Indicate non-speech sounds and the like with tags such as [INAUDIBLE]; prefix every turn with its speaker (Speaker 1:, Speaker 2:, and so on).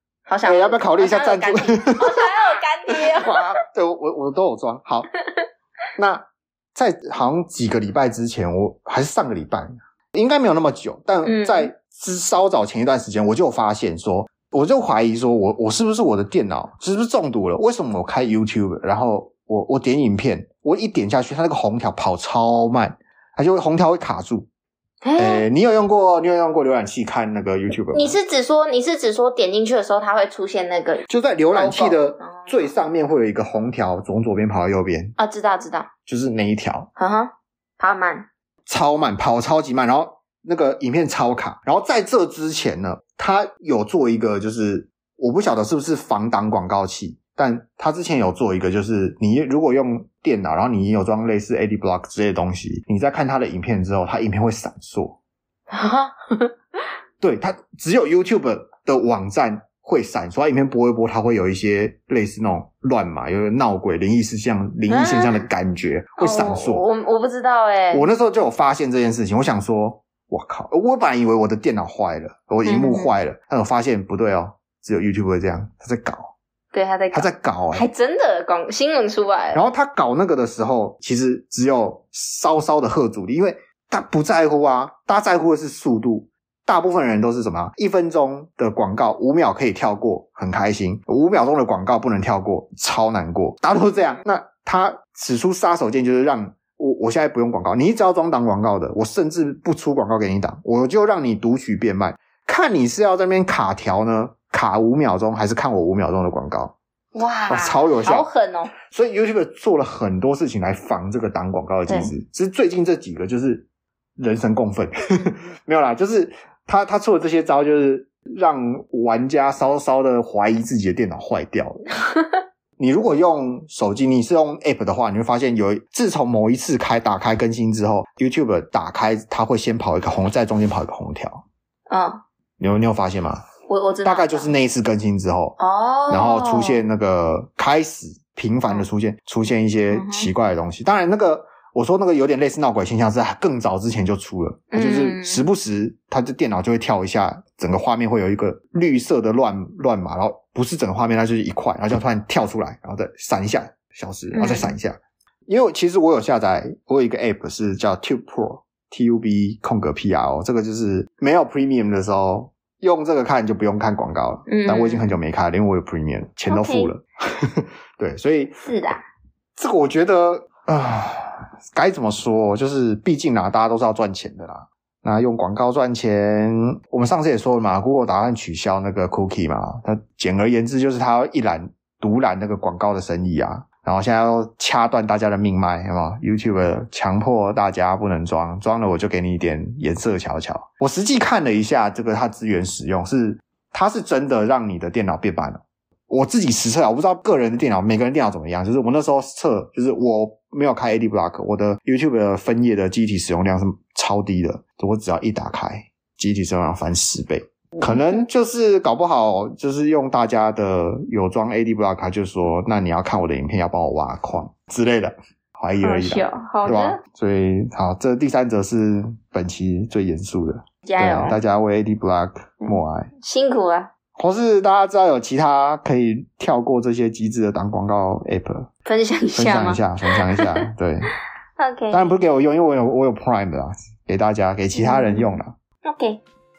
Speaker 1: 好想
Speaker 2: 哎要不要考虑一下赞助
Speaker 1: 好想有干爹好想要有干爹哦。 [LAUGHS]
Speaker 2: 哇， [LAUGHS] 对我我我都有装。好，那在好像几个礼拜之前，我还是上个礼拜，应该没有那么久，但
Speaker 1: 嗯
Speaker 2: 在之稍早前一段时间，我就有发现说，我就怀疑说我我是不是我的电脑是不是中毒了？为什么我开 YouTube，然后我我点影片，我一点下去，它那个红条跑超慢，它就会红条会卡住。
Speaker 1: 哎
Speaker 2: 诶，你有用过你有用过浏览器看那个 YouTube 吗？
Speaker 1: 你是指说你是指说点进去的时候，它会出现那个
Speaker 2: 就在浏览器的
Speaker 1: logo，哦
Speaker 2: 最上面会有一个红条，从左边跑到右边，
Speaker 1: 啊？知道知道，
Speaker 2: 就是那一条。
Speaker 1: 哈哈，好慢，
Speaker 2: 超慢，跑超级慢，然后那个影片超卡。然后在这之前呢，他有做一个，就是我不晓得是不是防挡广告器，但他之前有做一个，就是你如果用电脑，然后你有装类似 AD Block 之类的东西，你在看他的影片之后，他影片会闪烁。
Speaker 1: 哈哈，
Speaker 2: 对，它只有 YouTube 的网站会闪烁，它影片播一播，它会有一些类似那种乱码、有点闹鬼、灵异事项、灵异现象的感觉，会闪烁。
Speaker 1: 哦我我我不知道哎，
Speaker 2: 我那时候就有发现这件事情，我想说，我靠，我本来以为我的电脑坏了，我的荧幕坏了，但我发现不对哦，只有 YouTube 会这样，他在搞，
Speaker 1: 对他在搞
Speaker 2: 他在搞哎、
Speaker 1: 还真的广新闻出来
Speaker 2: 然
Speaker 1: 了，
Speaker 2: 后他搞那个的时候，其实只有稍稍的贺阻力，因为他不在乎啊，大家在乎的是速度。大部分人都是什么啊？一分钟的广告五秒可以跳过，很开心；五秒钟的广告不能跳过，超难过。大家都是这样。那他使出杀手锏，就是让我我现在不用广告，你只要装挡广告的，我甚至不出广告给你挡，我就让你读取变慢，看你是要在那边卡条呢，卡五秒钟，还是看我五秒钟的广告？
Speaker 1: 哇
Speaker 2: 哦，，超有效，
Speaker 1: 好狠哦！
Speaker 2: 所以 YouTube 做了很多事情来防这个挡广告的机制。其实最近这几个就是人神共愤， [LAUGHS] 没有啦，就是他他出的这些招，就是让玩家稍稍的怀疑自己的电脑坏掉 [LAUGHS] 了。你如果用手机，你是用 App 的话，你会发现有自从某一次开打开更新之后，YouTube 打开它会先跑一个红，在中间跑一个红条。
Speaker 1: 嗯，
Speaker 2: 你有你有发现吗？
Speaker 1: 我我知道，
Speaker 2: 大概就是啊那一次更新之后，
Speaker 1: 哦，嗯
Speaker 2: 然后出现那个开始频繁的出现出现一些
Speaker 1: 嗯哼
Speaker 2: 奇怪的东西。当然，那个我说那个有点类似闹鬼现象，是更早之前就出了，它就是
Speaker 1: 嗯
Speaker 2: 时不时它的电脑就会跳一下，整个画面会有一个绿色的乱乱码，然后不是整个画面，它就是一块，然后就突然跳出来，然后再闪一下消失，然后再闪一下。
Speaker 1: 嗯
Speaker 2: 因为我其实我有下载，我有一个 app 是叫 Tube Pro。T U B 空格 P R O，这个就是没有 Premium 的时候用这个看就不用看广告了。
Speaker 1: 嗯
Speaker 2: 但我已经很久没看了，因为我有 Premium，钱都付了。 [LAUGHS] 对，所以
Speaker 1: 是的，
Speaker 2: 这个我觉得啊，该怎么说？就是毕竟啦，大家都是要赚钱的啦。那用广告赚钱，我们上次也说了嘛，Google 打算取消那个 Cookie 嘛，它简而言之就是它要一揽独揽那个广告的生意啊。然后现在要掐断大家的命脉，有吗？YouTube 强迫大家不能装，装了我就给你一点颜色瞧瞧。我实际看了一下这个它资源使用是，它是真的让你的电脑变慢了。我自己实测啊，我不知道个人的电脑，每个人电脑怎么样。就是我那时候测，就是我没有开 AD Block，我的 YouTube 的分页的机体使用量是超低的，我只要一打开，机体使用量翻十倍。可能就是搞不好，就是用大家的有装 AD Block，就说那你要看我的影片，要帮我挖矿之类的，怀疑
Speaker 1: 好
Speaker 2: 而已啦，
Speaker 1: 笑，好
Speaker 2: 对吧
Speaker 1: 的，？
Speaker 2: 所以好，这第三则是本期最严肃的，
Speaker 1: 加
Speaker 2: 对，啊大
Speaker 1: 油，
Speaker 2: 家为 AD Block 默哀。
Speaker 1: 辛苦了，
Speaker 2: 或是大家知道有其他可以跳过这些机制的挡广告 app，
Speaker 1: 分享一
Speaker 2: 分
Speaker 1: 下
Speaker 2: 享
Speaker 1: 吗
Speaker 2: 一下，分享
Speaker 1: [LAUGHS]
Speaker 2: 一下。对，
Speaker 1: ？OK
Speaker 2: 当然不是给我用，因为我有我有 Prime 的啦，给大家给其他人用啦。
Speaker 1: OK，